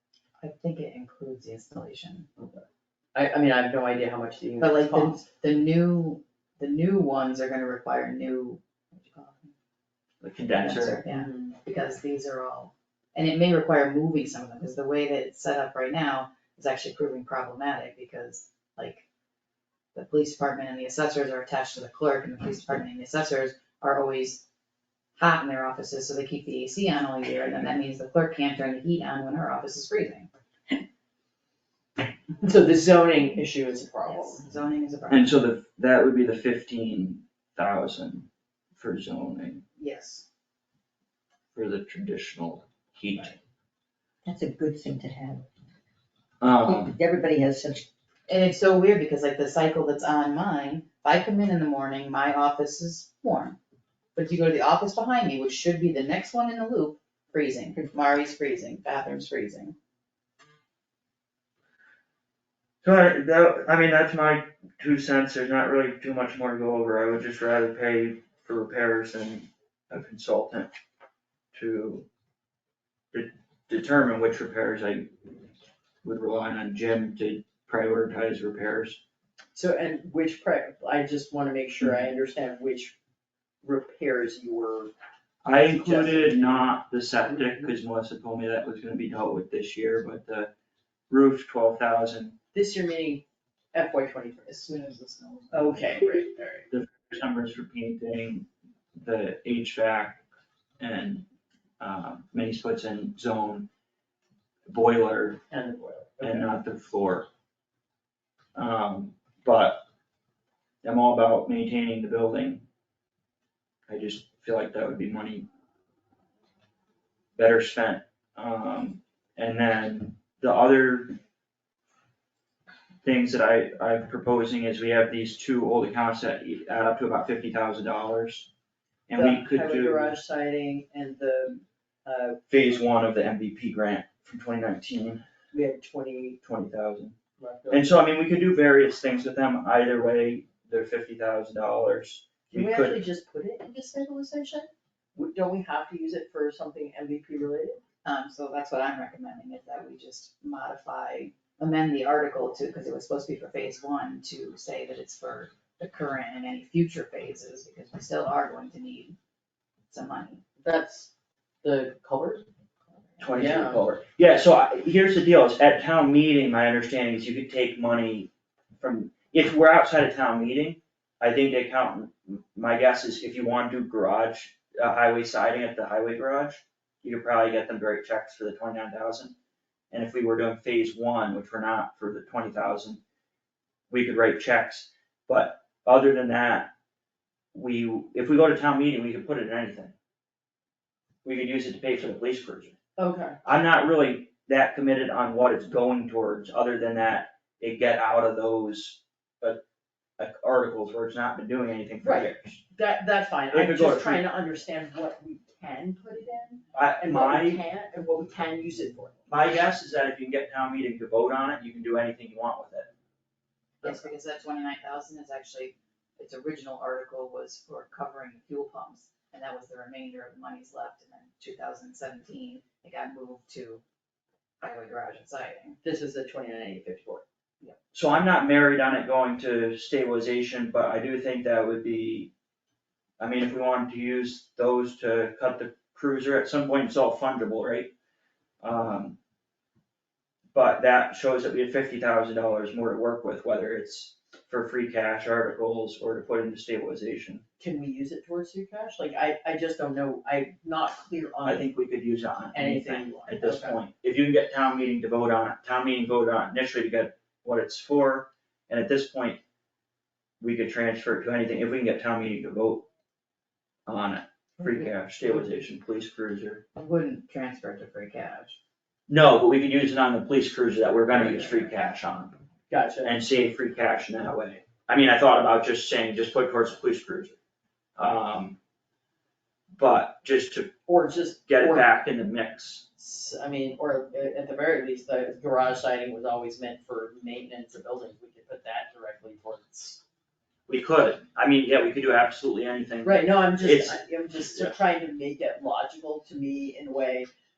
I think it includes the installation, I, I mean, I have no idea how much the but units like the, cost, the new, the new ones are gonna require new, what do you call them? the condenser. Condenser, Yeah, Mm-hmm. because these are all, and it may require moving some of them, because the way that it's set up right now is actually proving problematic, because like the police department and the assessors are attached to the clerk, and the police department and the assessors are always hot in their offices, so they keep the AC on all year, and then that means the clerk can't turn the heat on when her office is freezing. so the zoning issue is a problem. Yes, Zoning is a problem, And so the, that would be the fifteen thousand for zoning, yes, for the traditional heat. That's a good thing to have. Um, Everybody has such, and it's so weird, because like the cycle that's on mine, if I come in in the morning, my office is warm. But if you go to the office behind me, which should be the next one in the loop, freezing, Mari's freezing, bathroom's freezing. so I, that, I mean, that's my two cents, there's not really too much more to go over, I would just rather pay for repairs than a consultant to de- determine which repairs I would rely on Jim to prioritize repairs. So, and which, pri- I just wanna make sure I understand which repairs you were, I included not the septic, cause Melissa told me that was gonna be dealt with this year, but the roof, twelve thousand, this year meaning FY twenty-three. As soon as the snow. Okay, great, alright. numbers for painting, the HVAC and uh, mini splits and zone, boiler And the boiler, and okay. not the floor. Um, but I'm all about maintaining the building. I just feel like that would be money better spent. Um, and then the other things that I, I'm proposing is we have these two old accounts that add up to about fifty thousand dollars. And we The could highway do garage siding and the, uh, phase one of the MVP grant from twenty nineteen, we have twenty twenty thousand. left over. And so, I mean, we could do various things with them, either way, they're fifty thousand dollars. Can We we could, actually just put it into stabilization? W- Don't we have to use it for something MVP related? Um, so that's what I'm recommending, is that we just modify, amend the article to, because it was supposed to be for phase one, to say that it's for the current and any future phases, because we still are going to need some money. That's the culvert? twenty-three Yeah. culvert. Yeah, so I, here's the deal, is at town meeting, my understanding is you could take money from, if we're outside of town meeting, I think the accountant, my guess is if you wanna do garage, uh, highway siding at the highway garage, you could probably get them to write checks for the twenty-nine thousand. And if we were doing phase one, which we're not for the twenty thousand, we could write checks, but other than that, we, if we go to town meeting, we could put it in anything. We could use it to pay for the police cruiser. Okay, I'm not really that committed on what it's going towards, other than that it get out of those uh, uh, articles where it's not been doing anything for Right. years. that, that's fine, If I'm it goes just trying to understand what we can put it in I, and what we my, can't, and what we can use it for. my guess is that if you can get town meeting to vote on it, you can do anything you want with it. Yes, because that twenty-nine thousand is actually, its original article was for covering the fuel pumps, and that was the remainder of the monies left, and then two thousand seventeen, it got moved to highway garage and siding. This is the twenty-nine eight fifty-four. So I'm not married on it going to stabilization, but I do think that would be, I mean, if we wanted to use those to cut the cruiser, at some point it's all fungible, right? Um, but that shows that we had fifty thousand dollars more to work with, whether it's for free cash articles or to put into stabilization. Can we use it towards free cash? Like, I, I just don't know, I'm not clear I on think we could use it on anything anything you want. at this Okay. point. If you can get town meeting to vote on it, town meeting vote on it initially to get what it's for, and at this point, we could transfer it to anything, if we can get town meeting to vote on it, free cash, stabilization, police cruiser. I wouldn't transfer it to free cash. No, but we could use it on the police cruiser that we're gonna use free cash on, Gotcha, and save free cash in that way. I mean, I thought about just saying, just put towards the police cruiser. Um, but just to or just, get it Or- back in the mix. s- I mean, or a- at the very least, the garage siding was always meant for maintenance of buildings, we could put that directly towards. We could, I mean, yeah, we could do absolutely anything. Right, no, I'm just, It's- I'm just Yeah. trying to make it logical to me in a way,